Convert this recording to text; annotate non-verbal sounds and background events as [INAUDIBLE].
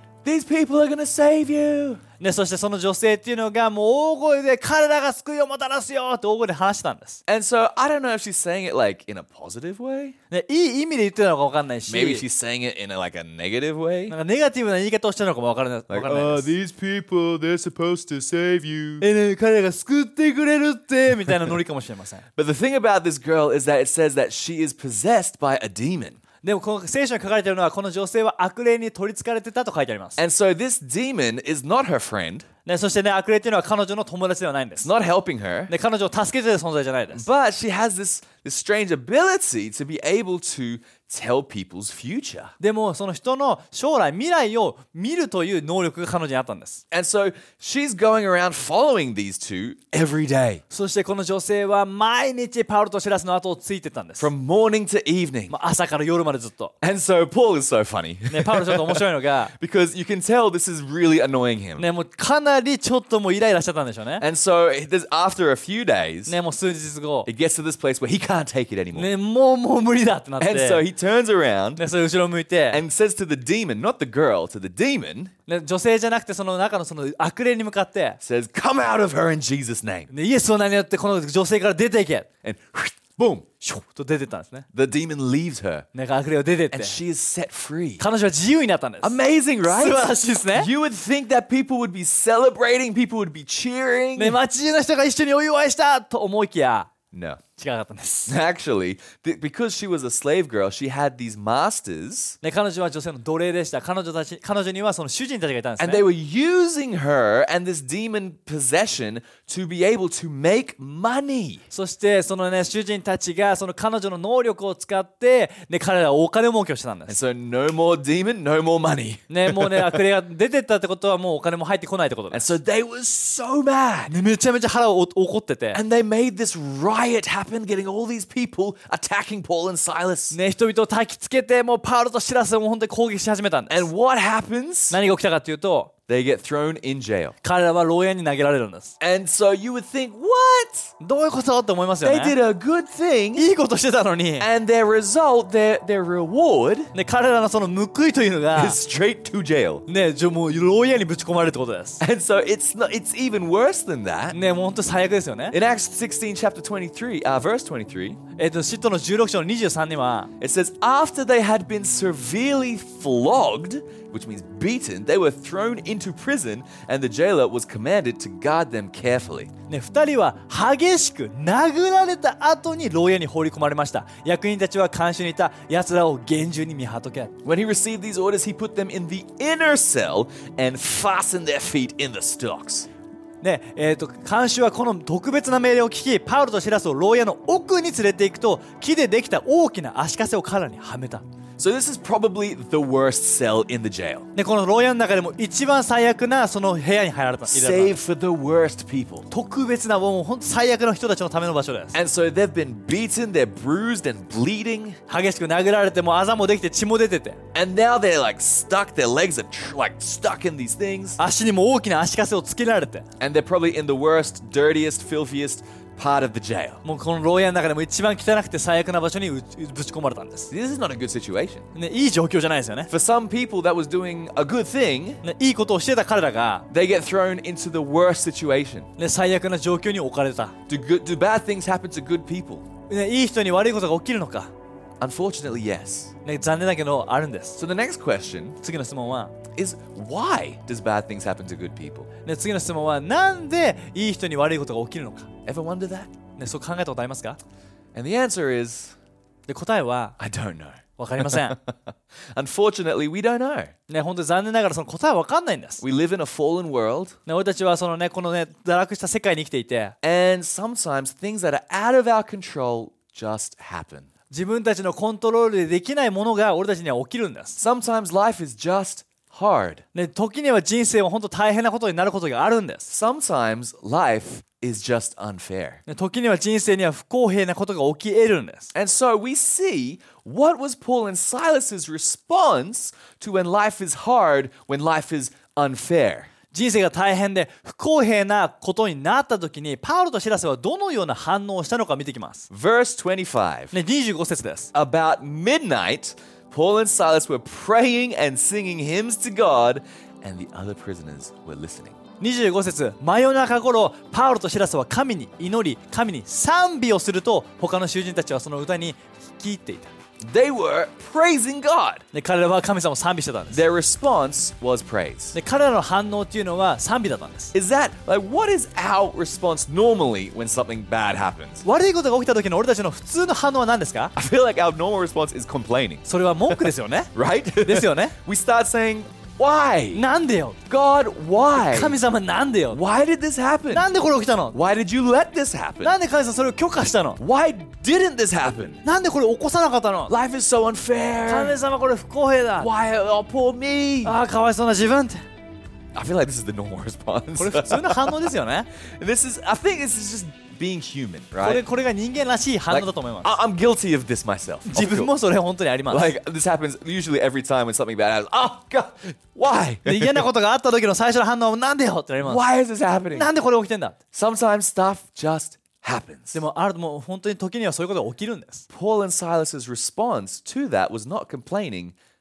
These people are going to save you. ね、そしてその女性っていうのがもう大声で彼らが救いをもたらすよって大声で話してたんです、 And so I don't know if she's saying it like in a positive way. ね、いい意味で言ってたのか分かんないし Maybe she's saying it in a, like a negative way. なんかネガティブな言い方をしてたのかも分からない分 Like, からない oh, です these people, they're supposed to save you. えね、彼らが救ってくれるってみたいなノリかもしれません [LAUGHS] But the thing about this girl is that it says that she is possessed by a demon. でもこの聖書に書かれているのはこの女性は悪霊に取りつかれてたと書いてあります、 And so this demon is not her friend, ね、そしてね悪霊っていうのは彼女の友達ではないんです、 it's not helping her. ね、彼女を助けてる存在じゃないです But she has this, this strange ability to be able to tell people's future. でもその人の将来未来を見るという能力が彼女にあったんです And so she's going around following these two every day, そしてこの女性は毎日パウロとシラスの後をついてたんです、 from morning to evening. まあ、朝から夜までずっと、 And so Paul is so funny [LAUGHS] ね、パウロちょっと面白いのが [LAUGHS] because you can tell this is really annoying him. ねもうかなりちょっともうイライラしちゃったんでしょうね And so there's, after a few days, ねもう数日後 it gets to this place where he can't take it anymore. ねもうもう無理だってなって And so he turns around ね、それ後ろ向いて、 and says to the demon, not the girl, to the demon, ね、女性じゃなくてその中のその悪霊に向かって、 says, Come out of her in Jesus' name. ね、イエスの名によってこの女性から出ていけ And [LAUGHS] boom, シュッと出てったんですね。 the demon leaves her ね、悪霊を出てって and she is set free. 彼女は自由になったんです。素 Amazing, 晴ら right? しいですね。 You would think that people would be celebrating, people would be ね、 cheering. 街中の人が一緒にお祝いしたと思いきや、 No. [LAUGHS] 違かったんです。 Actually, th- because she was a slave girl, she had these masters ね、彼女は女性の奴隷でした。彼女たち彼女にはその主人たちがいたんです、 and they ね。 were using her and this demon possession to be able to make money. そしてそのね主人たちがその彼女の能力を使って、ね、彼らはお金儲けをしてたんで And す。 so, no more demon, no more money. ね、もう [LAUGHS] ね悪霊が出てったってことはもうお金も入ってこないってことで And す。 so, they were so mad. ね、めちゃめちゃ腹をお怒ってて。 And they made this riot happen, getting all these people attacking Paul and Silas. ね、人々を焚きつけて、もうパウロとシラスを本当に攻撃し始めたんです And。what happens? 何が起きたかというと、 They get thrown in jail. 彼らは牢屋に投げられるんです。 And so you would think, what? どういうことって思いますよ They did ね。 a good thing, いいことしてたのに、 and their result, their their reward, ね、彼らのその報いというのが is、straight to jail. ね、じゃあもう牢屋にぶち込まれるってことです。 And so it's not. It's even worse than that. ね、もう本当最悪ですよね。 In Acts 16, chapter 23, uh, verse 23, えっと、使徒の16章の23には、 It says, after they had been severely flogged, which means beaten, they were thrown into prison, and the jailer was commanded to guard them carefully. ね、2人は激しく殴られた後に牢屋に放り込まれました役人たちは監視にいた奴らを厳重に見張っとけ When he received these orders, he put them in the inner cell and fastened their feet in the stocks. ねえー、と監修はこの特別な命令を聞きパウロとシラスを牢屋の奥に連れて行くと木でできた大きな足かせを彼らにはめた、 So, this is probably the worst cell in the jail, ね、この牢屋の中でも一番最悪なその部屋に入られた入れられた save for the worst people. 特別なもう本当最悪の人たちのための場所です And so they've been beaten, they're bruised and bleeding, 激しく殴られてもうあざもできて血も出てて and now they're like stuck, their legs are tr- like stuck in these things, 足にも大きな足かせをつけられて and they're probably in the worst, dirtiest, filthiest part of the jail. もうこの牢屋の中でも一番汚くて最悪な場所にうぶち込まれたんです、 This is not a good situation. ね、いい状況じゃないですよね For some people that was doing a good thing, ねいいことをしてた彼らが、 they get thrown into the worst situation. ね、最悪な状況に置かれた、 Do good do bad things happen to good people? ね、いい人に悪いことが起きるのか Unfortunately, yes. ね、残念だけどあるんです So the next question 次の質問は、 is why does bad things happen to good people? ね、次の質問はなんでいい人に悪いことが起きるのか、 Ever wonder that? ね、そう考えたことありますか And the answer is で答えは I don't know. 分かりません、 Unfortunately, we don't know. ね、本当に残念ながらその答えは分かんないんです、 We live in a fallen world, ね、俺たちはその、ね、この、ね、堕落した世界に生きていて and sometimes things that are out of our control just happen. 自分たちのコントロールでできないものが俺たちには起きるんです、 Sometimes life is just hard. ね、時には人生は本当大変なことになることがあるんです、 Sometimes life is just unfair. ね、時には人生には不公平なことが起き得るんです And so we see what was Paul and Silas's response to when life is hard, when life is unfair. 人生が大変で不公平なことになった時にパウロとシラスはどのような反応をしたのか見ていきます、 Verse 25. ね、25節です、 About midnight, Paul and Silas were praying and singing hymns to God, and the other prisoners were listening. 25節真夜中頃パウロとシラスは神に祈り神に賛美をすると他の囚人たちはその歌に聞き入っていた They were praising God. で彼らは神様を賛美してたんです Their response was praise. で彼らの反応っていうのは賛美だったんです Is that like what is our response normally when something bad happens? 悪いことが起きた時の俺たちの普通の反応は何ですか I feel like our normal response is complaining, それは文句ですよね right? ですよね [LAUGHS] we start saying, [LAUGHS] "Why? なんでよ God, why? 神様なんでよ Why did this happen? なんでこれ起きたの Why did you let this happen? なんで神様それを許可したの Why didn't this happen? なんでこれ起こさなかったの Life is so unfair. 神様これ不公平だ Why? Oh, poor me. ああかわいそうな自分って I feel like this is the normal [LAUGHS] response. これ普通の反応ですよ [LAUGHS] ね [LAUGHS] this is. I think this is just being human, こ right? れこれが人間らしい反応だと思います I- I'm guilty of this myself. 自 Of 分 course. もそれ本当にあります、 [LAUGHS] Like this happens usually every time when something bad happens. Oh God, why? で嫌なことがあった時の最初の反応はなんでよってなります why is this happening? なんでこれ起きてんだ Sometimes stuff just happens. でもあるもう本当に時にはそういうことが起きるんです Paul and Silas's response to that was not complaining,